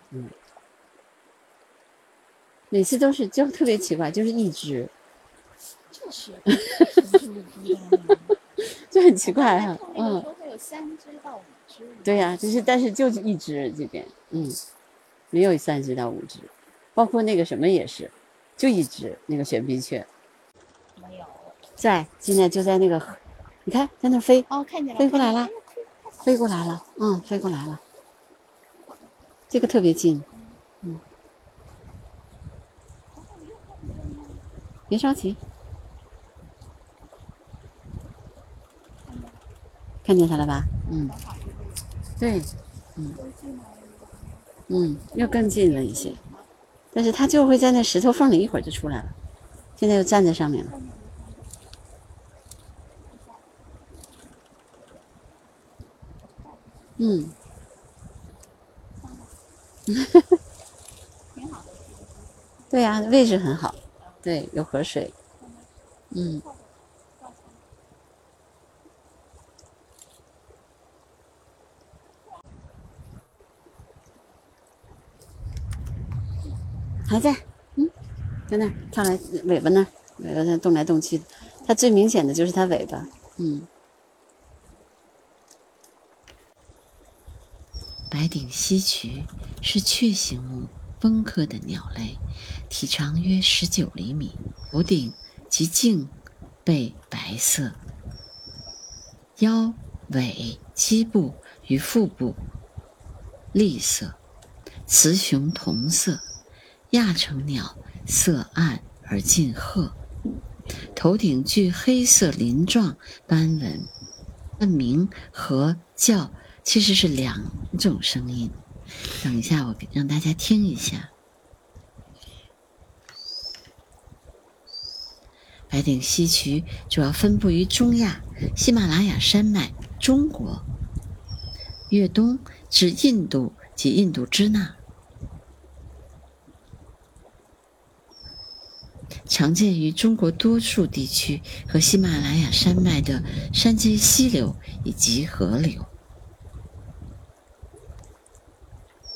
嗯，每次都是就特别奇怪，就是一只，就是，就很奇怪哈、嗯我看那个时，候会有三只到五只，对呀、就是但是就是一只这边，嗯，没有三只到五只，包括那个什么也是，就一只那个玄鼻雀没有，在，现在就在那个，你看在那飞，哦，看见了，飞过来了飞过来了，嗯，飞过来了，这个特别近，嗯，别着急，看见它了吧？嗯，对，嗯。嗯，又更近了一些，但是它就会在那石头缝里一会儿就出来了，现在又站在上面了。嗯，挺好。的，对呀、位置很好，对，有河水，嗯，还在，嗯，在那儿跳来尾巴那儿，尾巴在动来动去的，它最明显的就是它尾巴，嗯。白顶溪渠是雀形目蜂科的鸟类，体长约十九厘米，头顶及颈背白色，腰、尾、基部与腹部栗色，雌雄同色。亚成鸟色暗而近褐，头顶具黑色鳞状斑纹，它鸣和叫其实是两种声音。等一下，我给让大家听一下。白顶溪渠主要分布于中亚、喜马拉雅山脉、中国，越冬至印度及印度支那，常见于中国多数地区和喜马拉雅山脉的山间溪流以及河流。